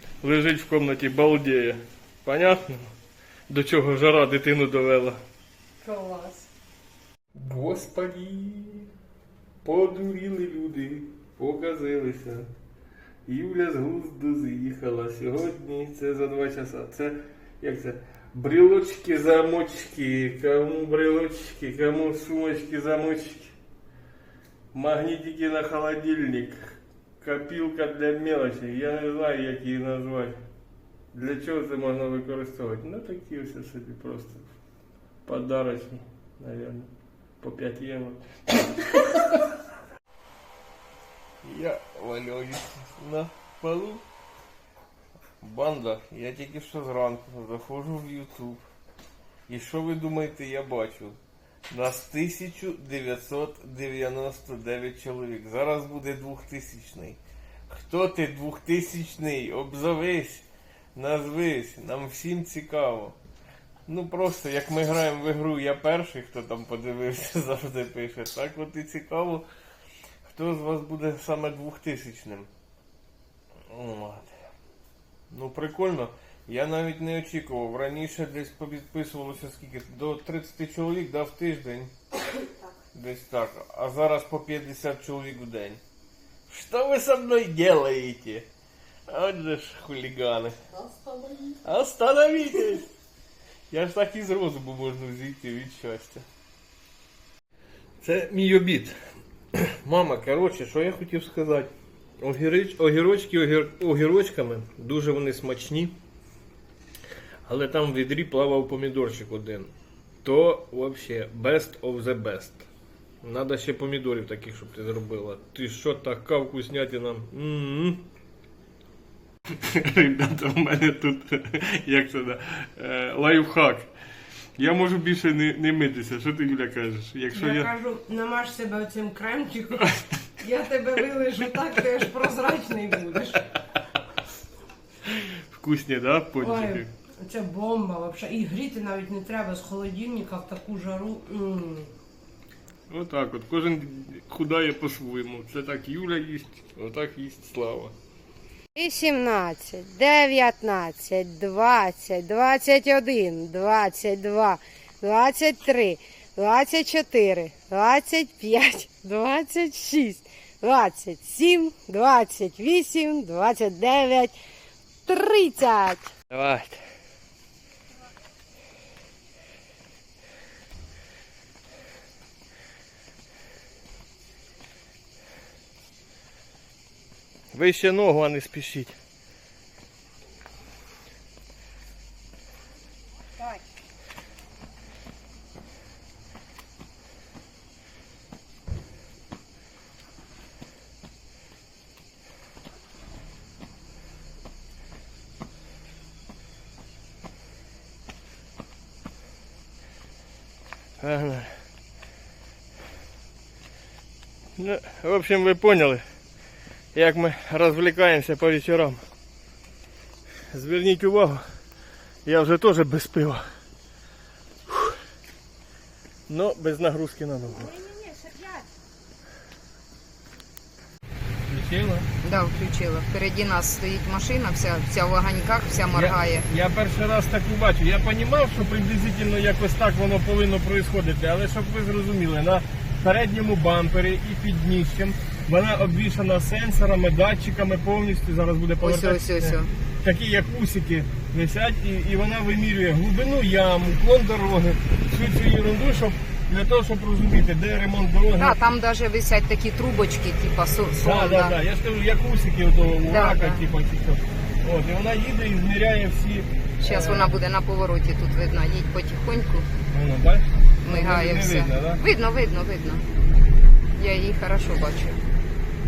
лежить в кімнаті, балдеє. Понятно? До чого жара дитину довела. Клас. Господи, подуріли люди, показилися. Юля з глузду з'їхала сьогодні. Це за два часа. Це як це, брілочки, замочки, кому брелочки, кому сумочки, замочки, Магнитики на холодильник, копилка для мелочей, я не знаю, як ее назвать. Для чего это можно використовувати? Ну такие все себе просто подарочки, наверное, по 5 євро. Я валяюсь на полу. Банда, я тільки що зранку заходжу в YouTube. І що ви думаєте, я бачу? Нас 1999 чоловік. Зараз буде 2000-й. Хто ти 2000? Обзовись, назвись, нам всім цікаво. Ну просто як ми граємо в ігру, я перший, хто там подивився, завжди пише. Так от і цікаво, хто з вас буде саме 2000-ним. От. Ну прикольно. Я навіть не очікував. Раніше десь підписувалося скільки? До 30 чоловік дав тиждень. Десь так. А зараз по 50 чоловік в день. Що ви со мною делаете? От же ж хулігани. Остановитесь! Я ж так і з розуму можна зійти від щастя. Це мій обід. Мама, коротше, що я хотів сказати. Огірич, огірочки огір, огірочками, дуже вони смачні. Але там в відрі плавав помідорчик один. То взагалі best of the best. Надо ще помідорів таких, щоб ти зробила. Ти що така вкуснятина? М-м. Ребята, в мене тут як це да, е, лайфхак. Я можу більше не, не митися. Що ти, Юля, кажеш? Якщо Я, я... кажу, намаж себе оцим кремчиком, я тебе вилежу так, ти аж прозрачний будеш. Вкусні, да, пончики? Ой, це бомба взагалі. І гріти навіть не треба з холодильника в таку жару. М. Отак от. Кожен худає по-своєму. Це так Юля їсть, отак їсть Слава. 18, 19, 20, 21, 22, 23, 24, 25, 26, 27, 28, 29, 30. Давайте. Ви ще ногу, а не спішіть. Погнали. Ну, в общем, ви поняли, як ми розвлікаємося по вечорам. Зверніть увагу, я вже теж без пива. Фух. Но без нагрузки на ногу. Включила? Да, включила. Впереді нас стоїть машина, вся, вся в огоньках, вся моргає. Я, я перший раз таку бачу. Я розумів, що приблизительно якось так воно повинно происходити, але щоб ви зрозуміли, на передньому бампері і під дніщем вона обвішана сенсорами, датчиками повністю. Зараз буде повертатися. ось, ось. ось. Такі як усики висять, і, і вона вимірює глибину яму, клон дороги, всю цю ерунду, щоб для того, щоб розуміти, де ремонт дороги. Да, там навіть висять такі трубочки, типа со- Так, сонда. так, так. Я ж кажу, як усики Да, урака, да. типу, чи що. От, і вона їде і зміряє всі. Зараз е, вона буде на повороті, тут видно. Їдь потихоньку, Воно, бачиш? мигає не все. видно, да? Видно, видно, видно. Я її хорошо бачу.